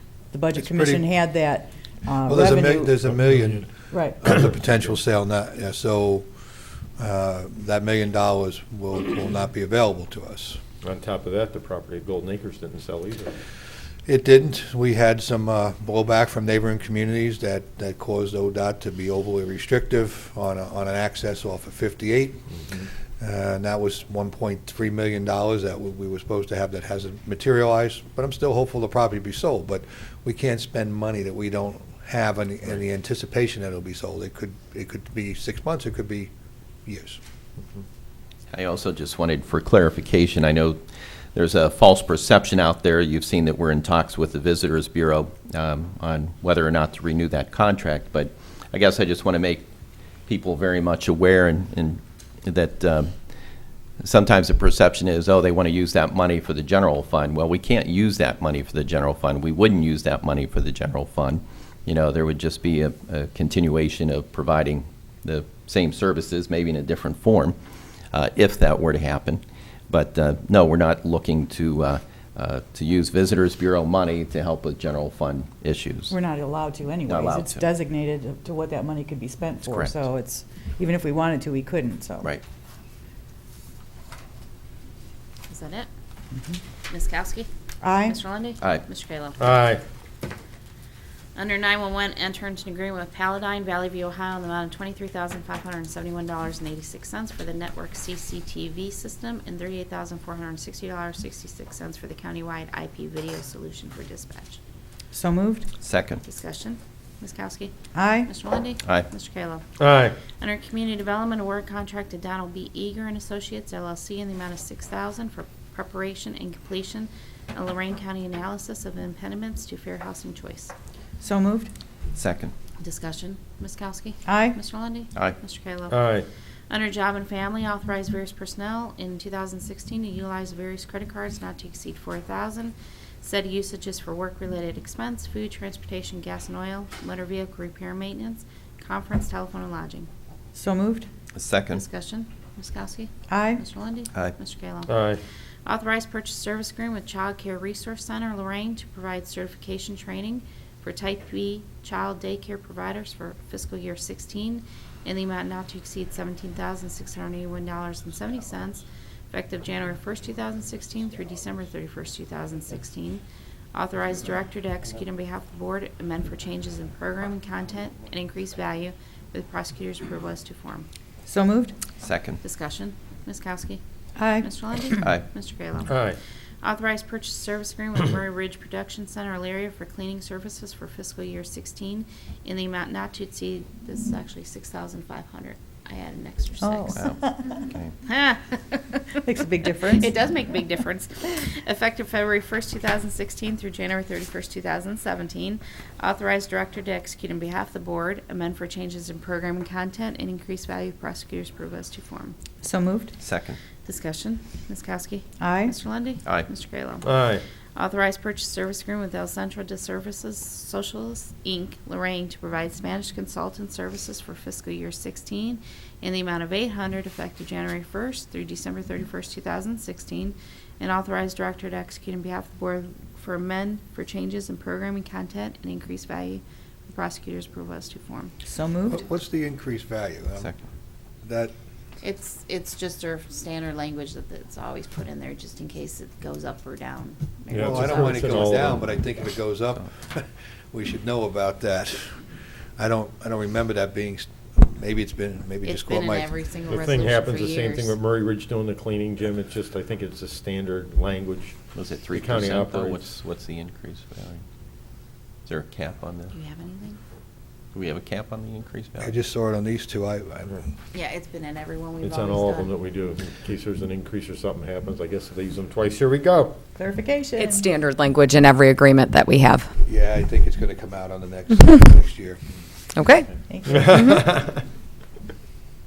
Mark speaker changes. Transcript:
Speaker 1: the Budget
Speaker 2: It's pretty-
Speaker 1: Commission had that uh,
Speaker 2: Well, there's a, mi-
Speaker 1: revenue.
Speaker 2: there's a million
Speaker 1: Right,
Speaker 2: of the potential sale not, yeah, so, uh, that million dollars will, will not be available to us.
Speaker 3: On top of that, the property at Golden Acres didn't sell either.
Speaker 2: It didn't. We had some uh, blowback from neighboring communities that, that caused ODOT to be overly restrictive on, a- on an access off of 58. Uh, And that was $1.3 million that we- we were supposed to have that hasn't materialized. But I'm still hopeful the property be sold. But we can't spend money that we don't have in, the- in the anticipation that it'll be sold. It could, it could be six months, it could be years.
Speaker 4: I also just wanted for clarification, I know there's a false perception out there. You've seen that we're in talks with the Visitors Bureau um, on whether or not to renew that contract, but I guess I just want to make people very much aware and- and that um, sometimes the perception is, oh, they want to use that money for the general fund. Well, we can't use that money for the general fund. We wouldn't use that money for the general fund. You know, there would just be a a continuation of providing the same services, maybe in a different form, uh, if that were to happen. But uh, no, we're not looking to, uh, uh, to use Visitors Bureau money to help with general fund issues.
Speaker 1: we're not allowed to anyways.
Speaker 4: allowed
Speaker 1: It's
Speaker 4: to.
Speaker 1: designated to what that money could be spent
Speaker 4: That's
Speaker 1: for.
Speaker 4: correct.
Speaker 1: So it's, even if we wanted to, we couldn't, so.
Speaker 4: Right.
Speaker 5: Is that it? Ms. Kowski?
Speaker 1: Aye.
Speaker 5: Mr. Lundy.
Speaker 4: Aye.
Speaker 5: Mr. Kayla?
Speaker 3: Aye.
Speaker 5: Under 911, enter into an agreement with Paladine Valley View, Ohio, in the amount of $23,571.86 for the network CCTV system and $38,460.66 for the countywide IP video solution for dispatch.
Speaker 1: So moved.
Speaker 4: Second,
Speaker 5: Discussion. Ms. Kowski?
Speaker 1: Aye.
Speaker 5: Mr. Lundy.
Speaker 4: Aye.
Speaker 5: Mr. Kayla?
Speaker 3: Aye.
Speaker 5: Under Community Development, award contract to Donald B. Eager and Associates LLC in the amount of $6,000 for preparation and completion of Lorraine County analysis of impediments to fair housing choice.
Speaker 1: So moved.
Speaker 4: second,
Speaker 5: Discussion, Ms. Kowski?
Speaker 1: Aye.
Speaker 5: Mr. Lundy.
Speaker 4: Aye.
Speaker 5: Mr. Kayla?
Speaker 3: Aye.
Speaker 5: Under Job and Family, authorize various personnel in 2016 to utilize various credit cards not to exceed 4000 Said usage is for work-related expense, food, transportation, gas and oil, motor vehicle repair maintenance, conference, telephone, and lodging.
Speaker 1: So moved.
Speaker 4: second,
Speaker 5: Discussion, Ms. Kowski?
Speaker 1: Aye.
Speaker 5: Mr. Lundy.
Speaker 4: Aye.
Speaker 5: Mr. Kayla?
Speaker 3: Aye.
Speaker 5: Authorized purchase service agreement with Child Care Resource Center Lorraine to provide certification training for type B child daycare providers for fiscal year 16 in the amount not to exceed $17,681.70, effective January 1st, 2016 through December 31st, 2016. Authorized director to execute on behalf of the board, amend for changes in program content and increased value with prosecutor's approval as to form.
Speaker 1: So moved.
Speaker 4: second,
Speaker 5: Discussion. Ms. Kowski.
Speaker 1: Aye.
Speaker 5: Mr. Lundey.
Speaker 4: Aye.
Speaker 5: Mr. Kayla.
Speaker 3: Aye.
Speaker 5: Authorized purchase service agreement with Murray Ridge Production Center, Alaria for cleaning services for fiscal year 16 in the amount not to exceed, this is actually 6,500. I added an extra
Speaker 1: Oh.
Speaker 5: six.
Speaker 4: Wow. Okay.
Speaker 5: Ha.
Speaker 1: Makes a big difference.
Speaker 5: It does make a big difference. Effective February 1st, 2016 through January 31st, 2017. Authorized director to execute on behalf of the board, amend for changes in program and content, and increase value of prosecutor's approval as to form.
Speaker 1: So moved.
Speaker 4: second,
Speaker 5: Discussion. Ms. Kowski?
Speaker 1: Aye.
Speaker 5: Mr. Lundy.
Speaker 4: Aye.
Speaker 5: Mr. Kayla?
Speaker 3: Aye.
Speaker 5: Authorized purchase service agreement with El Centro de Services Socials, Inc., Lorraine, to provide Spanish consultant services for fiscal year 16 in the amount of 800 effective January 1st through December 31st, 2016, and authorized director to execute on behalf of the board for amend for changes in programming content and increased value for prosecutors' approval as to form.
Speaker 1: So moved.
Speaker 2: What's the increased value? Um,
Speaker 4: second.
Speaker 2: That,
Speaker 5: It's, it's just our standard language that it's always put in there, just in case it goes up or down.
Speaker 3: Yeah,
Speaker 2: Well,
Speaker 3: it's
Speaker 2: I
Speaker 3: a
Speaker 2: don't want it
Speaker 3: person
Speaker 2: goes
Speaker 3: all
Speaker 2: down,
Speaker 3: in.
Speaker 2: but I think if it goes up, we should know about that. I don't, I don't remember that being, s- maybe it's been, maybe
Speaker 5: It's
Speaker 2: just caught
Speaker 5: been in
Speaker 2: my.
Speaker 5: every single
Speaker 3: The thing
Speaker 5: resolution for years.
Speaker 3: happens, the same thing with Murray Ridge doing the cleaning, Jim, it's just, I think it's a standard language.
Speaker 4: Was it
Speaker 3: The
Speaker 4: three
Speaker 3: county
Speaker 4: percent though?
Speaker 3: operates-
Speaker 4: What's, what's the increase value? Is there a cap on that?
Speaker 5: Do you have anything?
Speaker 4: Do we have a cap on the increase value?
Speaker 2: I just saw it on these two, I, I,
Speaker 5: Yeah, it's been in everyone we've always
Speaker 3: It's
Speaker 5: done.
Speaker 3: on all of them that we do, in case there's an increase or something happens, I guess if they use them twice, here we go.
Speaker 1: Clarification.
Speaker 6: It's standard language in every agreement that we have.
Speaker 2: yeah, I think it's gonna come out on the next, next year.
Speaker 6: Okay?
Speaker 1: Thank you.